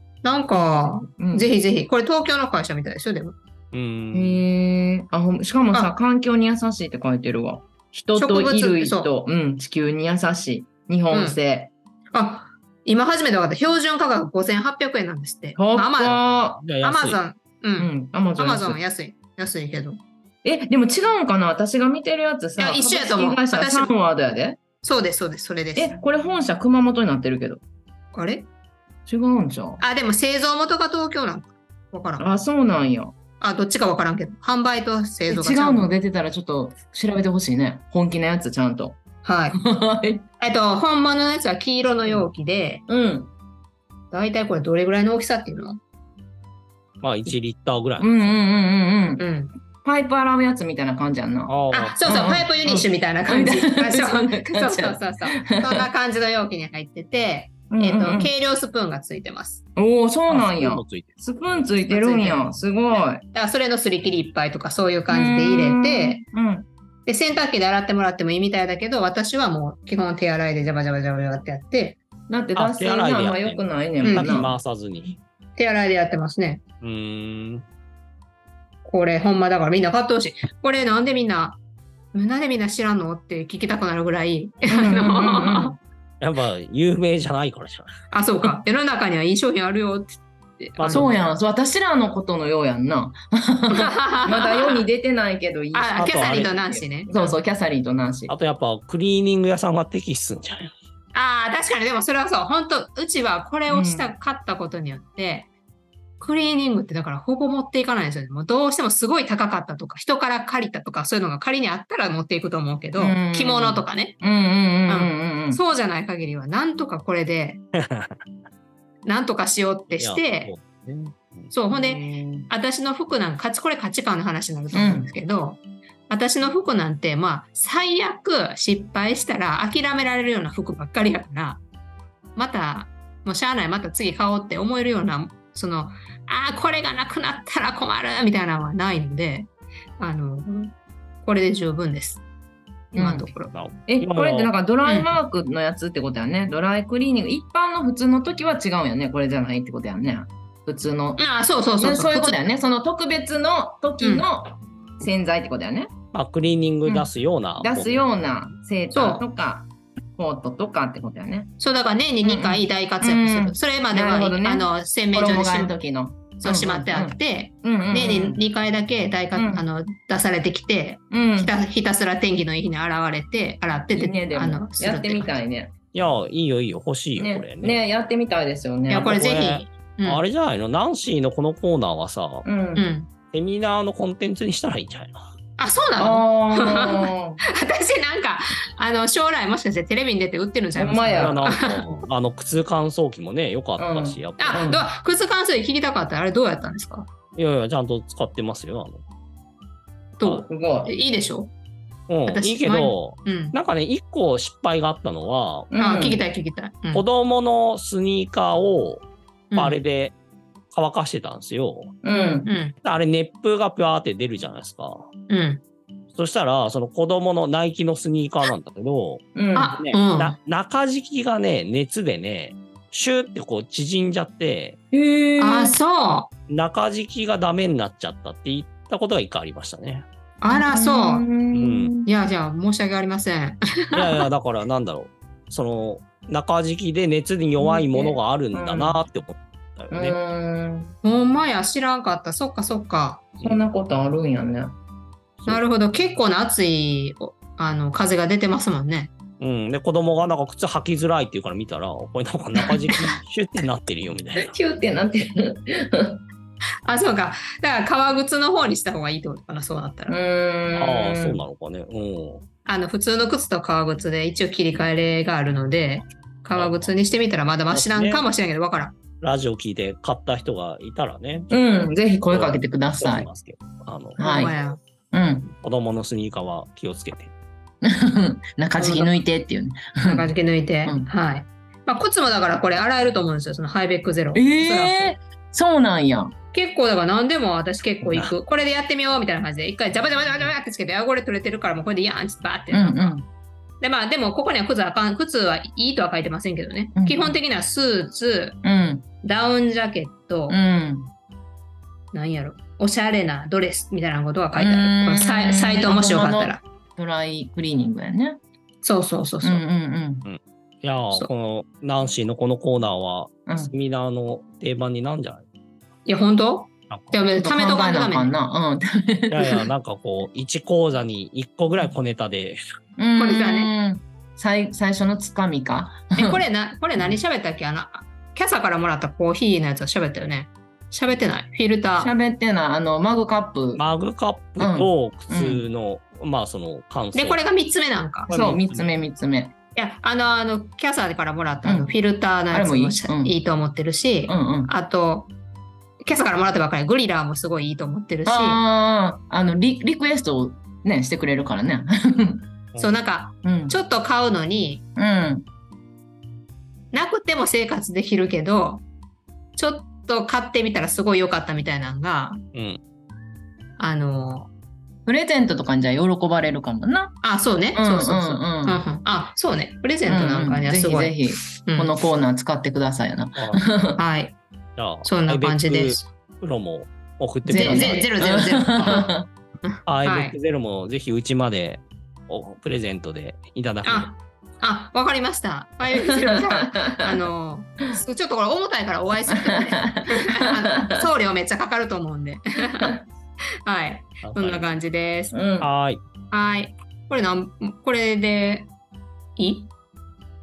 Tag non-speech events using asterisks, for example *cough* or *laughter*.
なんか、うんうんぜひぜひ、これ東京の会社みたいですよ、でも。うん。へえ。あ、ほんしかもあさ、環境に優しいって書いてるわ。人と植物衣類そと、うん、地球に優しい。日本製。あ、今初めて分かった。標準価格5800円なんですって。高っまあじゃあアマ安いゾン、う。うんん、アマゾアンマゾ安ンい。安い。安いけど。え、でも違うんかな私が見てるやつさいや、一緒やと思う株式会社私もサンワードやで。そうです、そうです、それです。え、これ本社熊本になってるけど。あれ違うんじゃん。あ、でも製造元が東京なんか。わからん。あ、そうなんや。あ、どっちかわからんけど。販売とえ製違造うがちゃんとの出てたらちょっと調べてほしいね。本気なやつちゃんと。はい。はい。えっと、本物のやつは黄色の容器で、うん。だいたいこれどれぐらいの大きさっていうのまあ、1リッターぐらい。うんうんうんうんうん。うん。パイプ洗うやつみたいな感じやんあな。ああ、そうそう、うんうんパイプユニッシュみたいな感じ。うんあ *laughs* そうそそうんそうなそう感そじう。そんな感じの容器に入ってて、うんうんえっ、うと、ん計量スプーンがついてます。おお、そうなんやあそういう。のついてるスプーンついてるんや。すごい。だからそれのすり切り一杯とかそういう感じで入れて、うん。うん。で、洗濯機で洗ってもらってもいいみたいだけど、私はもう基本手洗いでジャバジャバジャバジャバってやって、だって脱水があんま良くないねんうもかんんきな。回さずに。手洗いでやってますね。うーん。これほんまだからみんな買ってほしい。これなんでみんななんでみんな知らんのって聞きたくなるぐらい、うんやっぱ有名じゃないからじゃない。 *laughs* あ、そうか、世の中にはいい商品あるよって言って。ま *laughs* *laughs* あそうやん。私らのことのようやんな。まだ世に出てないけどいい。あ、あキャサリンとあナンシーね。そうそう、キャサリンとナンシー。あとやっぱクリーニング屋さんは敵すんじゃないああ、確かに、でもそれはそう、本当うちはこれをした、買ったことによって、クリーニングってだからほぼ持っていかないんですよね。もうどうしてもすごい高かったとか、人から借りたとか、そういうのが仮にあったら持っていくと思うけどうん、着物とかね。うんうんうんうんうん。そうじゃない限りは、なんとかこれで、なんとかしようってしいやて、そうねそう、ほんで、うん私の服なんか価値これ価値観の話になると思うんですけど、私の服なんてまあ最悪失敗したら諦められるような服ばっかりやからまたもうしゃあないまた次買おうって思えるようなそのあーこれがなくなったら困るみたいなのはないのであのこれで十分です今のところ、まあえ、今のこれってなんかドライマークのやつってことやね。ドライクリーニング。一般の普通の時は違うんやね。これじゃないってことやんね。普通の。ああそうそうそうねそういうことやね。その特別の時の洗剤ってことやね。まあクリーニング出すような、出すようなセーターとか、コートとかってことやね。そうだから年に2回大活躍する、うんそれまでなは、るほどねあの洗面所衣にし替えの時の。そうしまってあって、うんうんうん年に2回だけ大活うんあの出されてきて、うんひたひたすら天気のいい日に現れて洗っていていねであものするやってみいたいね。いやいいよいいよ欲しいよ、ねこれねねやってみたいですよね。いやこれぜひ、うん、あれじゃないのナンシーのこのコーナーはさ、うん。うんセミナーのコンテンツにしたらいいんじゃないのあそうなのあ *laughs* 私なんかあの将来もしかしてテレビに出て売ってるんじゃないですほんまかやいやなんかあの靴乾燥機もね良かったし、やっぱあ、うんどう靴乾燥機聞きたかったらあれどうやったんですかいやいやちゃんと使ってますよあどあ、すごうい。いいでしょの、うん、私いいけどうんなんかね一個失敗があったのは、あ聞きい。たい聞きたい、うん子供のスニーカーをうんあれで乾かしてたんですよ、うん。うんあれ熱風がピュワーって出るじゃないですかうんそしたらその子供のナイキのスニーカーなんだけどうん。あね、うんな中敷きがね熱でねシューってこう縮んじゃってへえ。。あそう中敷きがダメになっちゃったって言ったことが一回ありまし *laughs* たね。あらそううんいやじゃあ申し訳ありませんいやいやだからなんだろうその中敷きで熱に弱いものがあるんだなって思ったようね。ん。ほんまや知らんかったそっかそっかそんなことあるんやね。なるほど結構な暑いおあの風が出てますもんね。 *laughs* うん、で子供がなんか靴履きづらいっていうから見たらこれなんか中敷きシュってなってるよみたいな。キューってなってる。あそうかだから革靴の方にした方がいいってことかなそうなったうら。ん。ああそうなのかね。うんあの普通の靴と革靴で一応切り替え例があるので革靴にしてみたらまだマシなんかもしれんけどわからん。ラジオ聞いて買った人がいたらね。うん。ぜひ声かけてくだそうさしい。ますけどあのはほいんまやうん。子供のスニーカーは気をつけて。 *laughs* 中敷き抜いてっていうね。中敷き抜いて、うんはい。まあ、靴もだからこれ洗えると思うんですよそのハイベックゼロ。ええ。そうなんや。結構だから何でも私結構行くこれでやってみようみたいな感じで一回ジャバジャバジャバジャバってつけて汚れ取れてるからもうこれでやんちょっとバーってうんうん。でまあでもここには靴はあかん靴はいいとは書いてませんけどね、うん基本的にはスーツうん。ダウンジャケット、うん。なんやろおしゃれなドレスみたいなことが書いてあるこうんのサイサイトもしよかったらドライクリーニングやね。そうそうそううそんう、うんうん。いやそーうこのナンシーのこのコーナーはうんセミナーの定番になんじゃないいや本当なんかでもためとかんとダメ考えねなあかんな。いやいや、なんかこう、1講座に1個ぐらい小ネタ *laughs* で、うん。これだね。最最初のつかみか。えこれなこれ何喋ったっけあのキャサからもらったコーヒーのやつは喋ったよね喋ってないフィルター喋ってないあのマグカップ。マグカップと靴の、まあその感想。でこれが3つ目なんかこれそう三三つつ目目三つ目。いやあのあのキャサからもらったあうのんフィルターのやつもあれもいいしうんいいと思ってるし、うんうん。あとキャサからもらったばっかりグリラーもすごいいいと思ってるしあああのリリクエストをねしてくれるからね。 *laughs* そうなんかうん。ちょっと買うのにうん。なくても生活できるけどちょっと買ってみたらすごい良かったみたいなのがうん。あのプレゼントとかにじゃあ喜ばれるかもな。あそうね、うんうんうそうそうそう、うんうんん。あそうねプレゼントなんかにはうんすごい、ぜひぜひうんこのコーナー使ってください *laughs* よな。あじはいゃあ、 *laughs* そんな感じですプロも送ってくゼだロさい。ゼロゼロゼロアイブックゼロもぜひうちまでおプレゼントでいただくのあ、あ、わかりました。510じゃあ、あの、すちょっとこれ重たいからお会いするとね *laughs* あの送料めっちゃかかると思うんで。 *laughs* はい、そんな感じです。うん。はーい。はい。これなん、これでいい